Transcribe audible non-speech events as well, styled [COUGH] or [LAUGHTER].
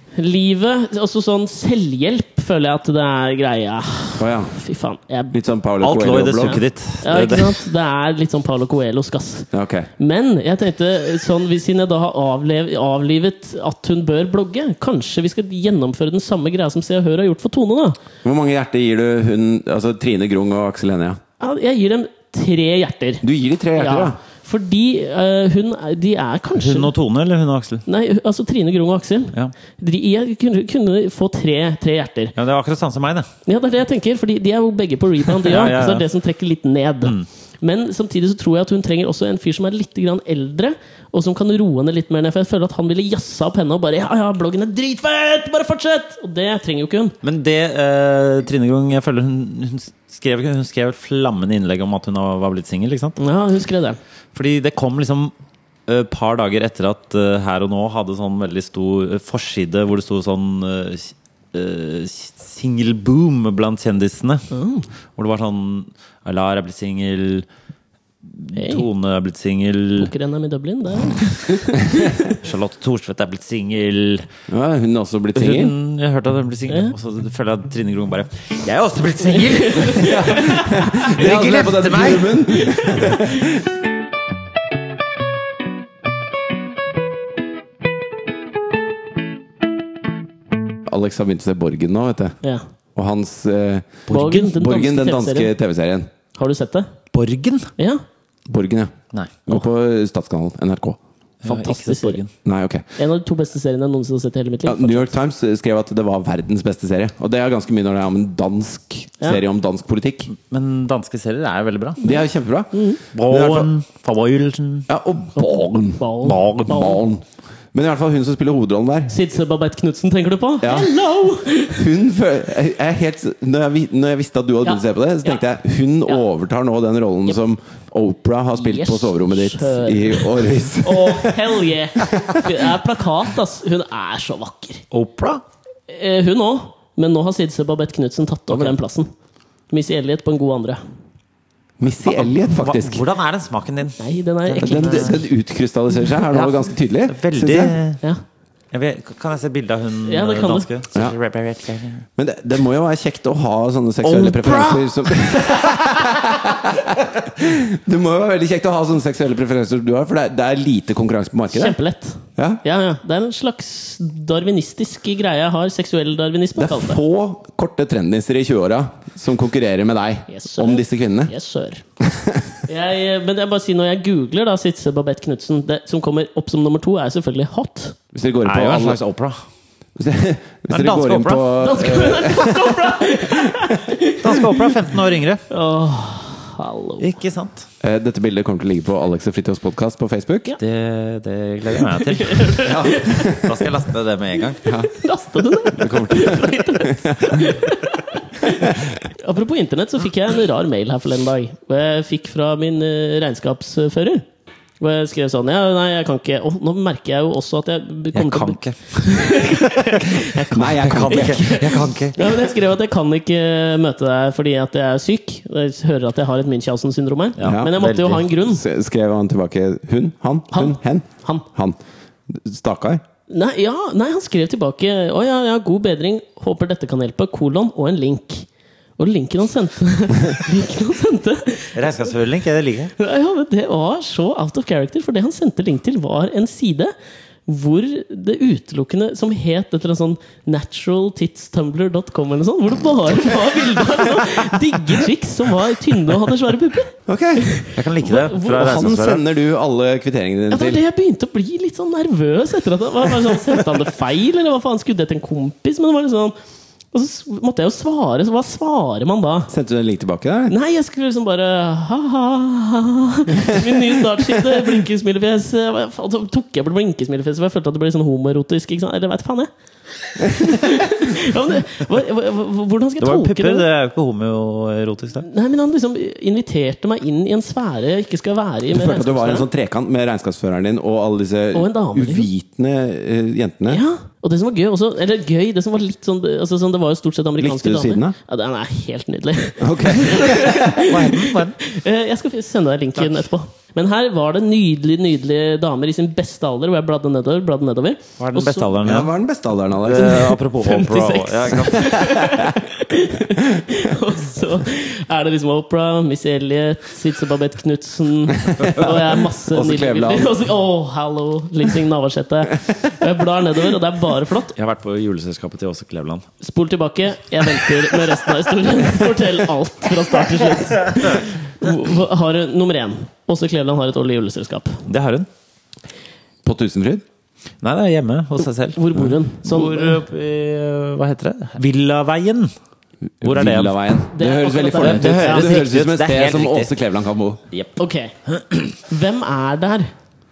Livet, også sånn selvhjelp, føler jeg at det er greia. Ah, Å ja. Fy faen. Jeg, Litt sånn Paolo Alt lå i det Coelho-blogg. sukket ditt. ja, ikke sant? Det er litt sånn Paulo Coelhos gass. Ja, ok. Men jeg tenkte, sånn, hvis- siden jeg da har avlev, avlivet at hun bør blogge, kanskje vi skal gjennomføre den samme greia som Se og Hør har gjort for Tone, da? Hvor mange hjerter gir du hun, altså Trine Grung og Aksel Hennie? Ja, Jeg gir dem tre hjerter. Du gir de tre hjerter, ja? Fordi eh, hun er- De er kanskje Hun og Tone, eller hun og Aksel? Nei, altså Trine Grung og Aksel. Ja. De, jeg kunne, kunne få tre, tre hjerter. Ja, Det er akkurat samme som meg, det. Ja, det er det jeg tenker, fordi de er jo begge på rebound, de Ja, ja, Mm. òg. ja. Så det er det som trekker litt ned. Men samtidig så tror jeg at hun trenger også en fyr som er litt grann eldre, og som kan roe henne litt mer ned. For jeg føler at han ville jazza opp henne og bare Ja, ja, bloggen er dritfett! Bare fortsett! Og det trenger jo ikke hun. Men det eh, Trine Grung jeg føler hun, hun, skrev, hun skrev et flammende innlegg om at hun var blitt singel. ikke sant? Ja, hun skrev det. Fordi det kom liksom et par dager etter at eh, Her og Nå hadde sånn veldig stor eh, forside hvor det sto sånn eh, s- eh, Singelboom blant kjendisene. Mm. Hvor det var sånn Alar er blitt singel, Hey. Tone er blitt singel, Poker-NM i Dublin, det. Charlotte Thorstvedt er blitt singel. ja hun er også blitt singel? Hun- Jeg hørte at hun ble singel, og så føler jeg at Trine Grung bare Jeg er også blitt singel! [LAUGHS] Det er altså på denne filmen. [LAUGHS] Alex har begynt å se Borgen nå, vet du. Ja. Og hans eh, Borgen, den Borgen, den danske danske TV-serien. Har du sett det? Borgen? Ja. Borgen, ja. Nei. Nå på Statskanalen. NRK. Fantastisk. Fantastisk Borgen. Nei, ok. En av de to beste seriene jeg noensinne har sett i hele mitt Ja, liv. New York Times skrev at det var verdens beste serie. Og det er ganske mye når det er om en dansk Ja. serie om dansk politikk. Men danske serier er jo veldig bra. Det er jo kjempebra. Mm. Men i hvert fall- Braun, Favolsen Ja, og Borgen. Borgen. Borgen. Men i hvert fall hun som spiller hovedrollen der, Sidse Babette Knutsen, tenker du på? Ja. Hello! hun føler, jeg er helt, når, jeg, vi- når jeg visste at du hadde Ja. begynt å se på det, så tenkte Ja. jeg hun Ja. overtar nå den rollen som Opera har spilt Yes, på soverommet ditt sir. i årevis. Oh, hell yeah! Det er plakat, ass. Hun er så vakker. Opera? Eh, Hun òg, men nå har Sidse Babette Knutsen tatt over den plassen. Missy Elliot på en god andre. Missy Elliot, Hva, faktisk. hvordan er den smaken din? Nei, den er ekkel. Den, den utkrystalliserer seg her nå Ja. ganske tydelig. synes Veldig jeg. Ja. jeg vet, Kan jeg se bilde av hun Ja, det eh, kan du. danske? Ja. Ja. Men det, det må jo være kjekt å ha sånne seksuelle Opera! preferanser som [LAUGHS] Det må jo være veldig kjekt å ha sånne seksuelle preferanser som du har, for det er, det er lite konkurranse på markedet. Kjempelett. Ja. Ja, ja. Det er en slags darwinistisk greie jeg har. Seksuell darwinisme, Det er kalles det. få korte trendnisser i 20-åra som konkurrerer med deg Yes, sir. om disse kvinnene. Yes, sir. Jeg, eh, men jeg bare sier når jeg googler da Sitse Babette Knutsen, det som kommer opp som nummer to, er selvfølgelig hot. Hvis dere går inn er på jo en alle slags opera. [LAUGHS] Hvis dere, hvis er dere danske går inn på Danske opera, 15 år yngre. Åh, hallo. Ikke sant? eh, Dette bildet kommer til å ligge på Alex og Fritjofs podkast på Facebook. Ja. Det, det gleder jeg meg [LAUGHS] til. Da skal jeg laste ned det med en gang. Lasta du det? Det [LAUGHS] kommer til Apropos internett, så fikk jeg en rar mail her forleden dag. Og jeg fikk fra min eh, regnskapsfører. Og jeg skrev sånn ja, Nei, jeg kan ikke Åh, Nå merker jeg jo også at jeg kommer Jeg til å kan be- ikke. Nei, jeg kan ikke. Jeg kan ikke. Ja, men jeg skrev at jeg kan ikke eh, møte deg fordi at jeg er syk. Jeg hører at jeg har et Munchhausen-syndrom her. Ja, men jeg måtte jo veldig. ha en grunn. S- Skrev han tilbake hun? Han? Hun? Hen? Han. Han. Stakar? Nei, ja, nei, han skrev tilbake Å ja, ja, god bedring. Håper dette kan hjelpe. Kolon og en link. Og linken han sendte [LAUGHS] Linken han sendte Regnskapsførerlink, det liker jeg. Ja, men Det var så out of character, for det han sendte link til, var en side hvor det utelukkende som het et eller annet sånn naturaltitstumbler.com eller noe sånt, hvor det bare var bilder av sånn digge chicks som var tynne og hadde svære pupper. [LAUGHS] Ok! Jeg kan like det fra Og han regnskapsføreren. sender du alle kvitteringene Ja, dine det var til. det jeg begynte å bli litt sånn nervøs etter at det var bare sånn, Sendte han det feil, eller hva faen? Skulle det til en kompis? Men det var litt sånn Og så s- måtte jeg jo svare, så hva svarer man da? Sendte du en link tilbake? der? Nei, jeg skulle liksom bare ha-ha. Min nye startskifte, blinkesmilefjes. Jeg var- faen, Så tok jeg på blinkesmilefjes, for jeg følte at det ble sånn homoerotisk. Ikke sant? Eller veit faen, jeg. [LAUGHS] Ja, men det, hva, hva, hva- hvordan skal jeg Det var jo tolke pupper, det? det er jo ikke homoerotisk, det. Nei, men Han liksom inviterte meg inn i en sfære jeg ikke skal være i. Du med følte at du var en regnskapsføreren. sånn trekant med regnskapsføreren din og alle disse Og en dame, liksom. uvitende eh, jentene? Ja, og det som var gøy også, eller gøy, det som var litt sånn, altså, sånn Det var jo stort sett amerikanske Likte du damer. siden, da? Ja, den er helt nydelig. Ok. Hva er den? Hva er den? Eh, Jeg skal sende deg linken etterpå. Men her var det nydelige nydelige damer i sin beste alder, hvor jeg bladde nedover. bladde nedover Hva er Og den så- beste alderen? Ja, Ja. hva er den beste alderen, Alex? Eh, apropos opera. 56. Ja, ikke [LAUGHS] sant? Og så er det liksom Opera, Miss Elliot, Sitse Babette Knutsen Og jeg er [LAUGHS] masse Åse nydelige Kleveland. bilder. [LAUGHS] Og så- Åh, hallo! Liv Signe Navarsete. Og jeg blar nedover, og det er bare flott. Jeg har vært på juleselskapet til Åse Kleveland. Spol tilbake. Jeg venter med resten av historien. [LAUGHS] Fortell alt fra start til slutt. Hva- Har du nummer én? Åse Kleveland har et årlig juleselskap. Det har hun. På Tusenfryd? Nei, det er hjemme hos seg selv. Hvor bor hun? Sånn- Som- Hvor oppe i eh, Hva heter det? Villaveien. Hvor er det? igjen? Villaveien. Det Det er høres veldig akkurat der. fornemt ut. Det Det høres høres, riktig ut som ut. et Det er sted helt som riktig. Åse Kleveland kan bo. Ok. [CLEARS THROAT] Hvem er der?